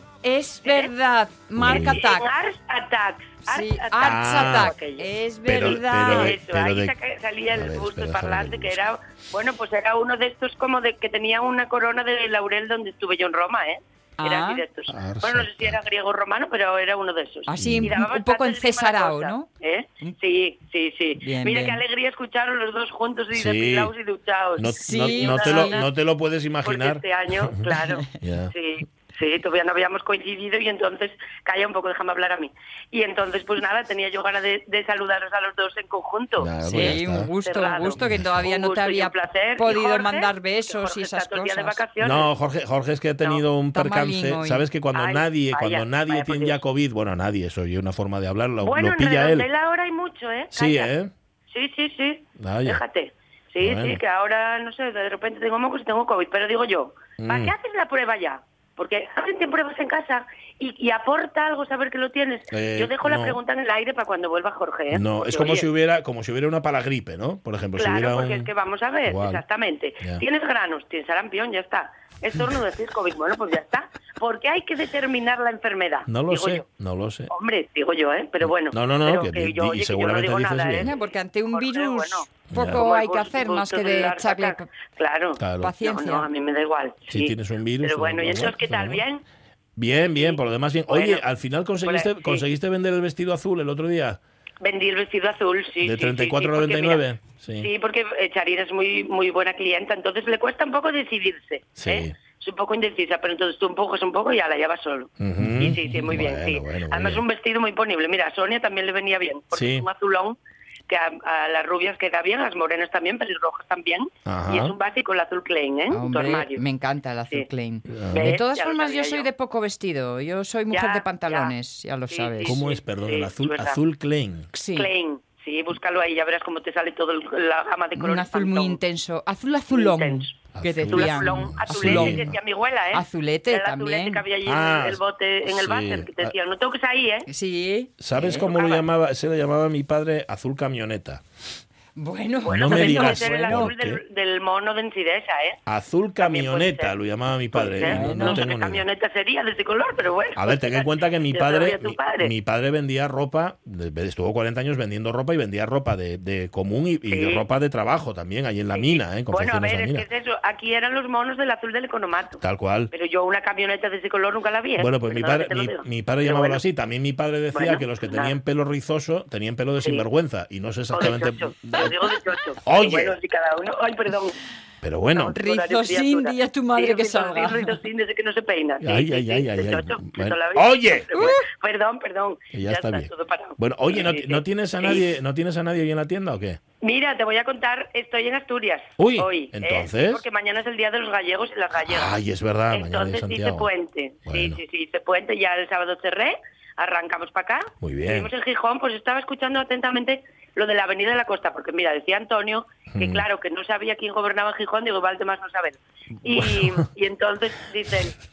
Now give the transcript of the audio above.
Es verdad, marca En TAC. Ars Attacks. Ars Sí, Attacks. Arts Ah. Attack. Eh, Aquello. Es Pero- eh, verdad. pero- Ah, Eso, ahí de- saca- salía a el ver, busto espera, parlante déjame que buscar. era, bueno, pues era uno de estos como de que tenía una corona de laurel donde estuve yo en Roma, ¿eh? Era Ah. así de estos. Arsa. Bueno, no sé si era griego o romano, pero era uno de esos. Así, Y daba Ah, un- un poco bastante encima la encesarao, cosa, ¿no? Mm. ¿eh? Sí, sí, sí. Bien, Mira qué bien. alegría escucharos los dos juntos y Sí. depilados y duchados. No, Sí, no- no te lo, sí. no te lo puedes Porque imaginar. este año, claro. Ya. Sí, sí, todavía no habíamos coincidido y entonces, calla un poco, déjame hablar a mí. Y entonces, pues nada, tenía yo ganas de, de saludaros a los dos en conjunto. Nada, pues ya Sí, está. un gusto, un Cerrado. gusto que todavía Un no te gusto y un había placer. Y podido Jorge, mandar que besos Jorge y esas está todo el día de cosas. vacaciones. No, Jorge, Jorge es que ha tenido un está percance. malín hoy. Sabes que cuando Ay, nadie, vaya, cuando nadie vaya por tiene Dios. ya COVID, bueno, nadie, eso y una forma de hablar, lo, bueno, lo pilla en él. Redondela ahora hay mucho, ¿eh? Sí, Calla. ¿eh? Sí, sí, sí. Vaya. Fíjate. Sí, Bueno. sí, que ahora, no sé, de repente tengo mocos y tengo COVID, pero digo yo, ¿para Mm. qué haces la prueba ya? Porque hacen pruebas en casa y, y aporta algo saber que lo tienes. Eh, yo dejo no. la pregunta en el aire para cuando vuelva Jorge. ¿eh? No, es Porque, como oye, si hubiera, como si hubiera una palagripe, ¿no? Por ejemplo, si claro, Pues hubiera porque un- es que vamos a ver, Igual. exactamente. Ya. Tienes granos, tienes sarampión, ya está. Estornudo, decís COVID, bueno, pues ya está. Porque hay que determinar la enfermedad. No lo digo sé, yo. no lo sé. Hombre, digo yo, ¿eh? Pero bueno. No, no, no, pero que di- yo, di- oye, que yo seguramente no digo dices nada, bien. ¿eh? Ya, Porque ante un Jorge, virus bueno. poco Como hay el que bus- hacer bus más que del de Larsa, echarle claro. Claro. Claro. paciencia. No, no, a mí me da igual. Si sí. tienes un virus, pues, Pero bueno, no, ¿y no, entonces qué tal? no. ¿Bien? Bien, bien, por lo demás bien. Bueno, Oye, al final conseguiste, pues, sí. conseguiste vender el vestido azul el otro día. Vendí el vestido azul, sí. De sí, sí, sí, 34,99, porque sí. mira, sí, porque eh, Charina es muy, muy buena clienta, entonces le cuesta un poco decidirse. Sí. ¿eh? Es un poco indecisa, pero entonces tú empujas un poco y ya la llevas solo. Ujú. Y sí, sí, muy bien. Bueno, sí. bueno, muy Además, bien. un vestido muy ponible. Mira, a Sonia también le venía bien, porque Sí. es un azulón que a, a las rubias queda bien, a las morenas también, pelirrojas también. Ajá. Y es un básico el azul Klein, ¿eh? Tu Ah, Hombre, armario. me encanta el azul Sí. Klein. ¿Ves? De todas Ya lo formas, yo sabía soy de poco vestido. Yo soy mujer Ya, de pantalones, ya, lo Sí, sabes. sí. ¿Cómo es? Perdón, el sí, azul, es verdad. azul Klein. Sí, Klein. Sí, búscalo ahí, ya verás cómo te sale toda la gama de colores. un azul muy Pantone. intenso. Azul azulón, Intenso. Azul que Azul, decían. azulón, azulete, Azulón. decía mi abuela, ¿eh? Azulete Era el también. azulete que había allí en Ah, el bote, en sí. el váter, que te Ah. decían, no toques ahí, ¿eh? Sí. ¿Sabes Eh, cómo lo tocaba. llamaba? Se le llamaba a mi padre azul camioneta. Bueno, No me Puede digas, ser el bueno, azul ¿qué? del, del mono de Encidesa, ¿eh? Azul También puede camioneta ser. lo llamaba mi padre. Puede y no, ser. No tengo sé qué ni idea. camioneta sería de ese color, pero bueno. A ver, ten en cuenta que mi Ya padre, sabía tu mi, padre. mi padre vendía ropa, de- estuvo 40 años vendiendo ropa y vendía ropa de, de común y, y de Sí. ropa de trabajo también, ahí en la mina, ¿eh? Bueno, a confecciones ver, la es que mina. es eso. Aquí eran los monos del azul del economato. Tal cual. Pero yo una camioneta de ese color nunca la vi, ¿eh? Bueno, pues mi Perdona padre, que te lo mi, diga. mi padre Pero llamábalo bueno, así. También mi padre decía Bueno, que los que nada. tenían pelo rizoso tenían pelo de Sí. sinvergüenza. Y no sé o de exactamente. chocho, te lo digo de chocho. Oye. Bueno, sí, cada uno. Ay, perdón. Pero bueno. Ri- Rizosín, di a tu madre que salga. Rizosín, dice que no se peina. Sí, Ay, sí, ay, sí, ay, ay, de ay. chocho, de Bueno. toda la vida. Oye. Pero bueno, Perdón, perdón. que ya, está, bien. todo parado. Bueno, oye, Sí, ¿no, sí, no sí. tienes a Sí. nadie, ¿no tienes a nadie hoy en la tienda o qué? Mira, te voy a contar, estoy en Asturias. Uy, hoy, ¿eh? entonces. Porque mañana es el día de los gallegos y las gallegas. Ay, es verdad, mañana de Entonces hice Santiago. puente. Bueno. Sí, sí, sí, hice puente. Ya el sábado cerré, arrancamos para acá. Muy bien. Estuvimos en Gijón, pues estaba escuchando atentamente lo de la Avenida de la Costa, porque mira, decía Antonio que Mm. claro, que no sabía quién gobernaba en Gijón, digo, igual demás no saben. Y, y entonces dicen,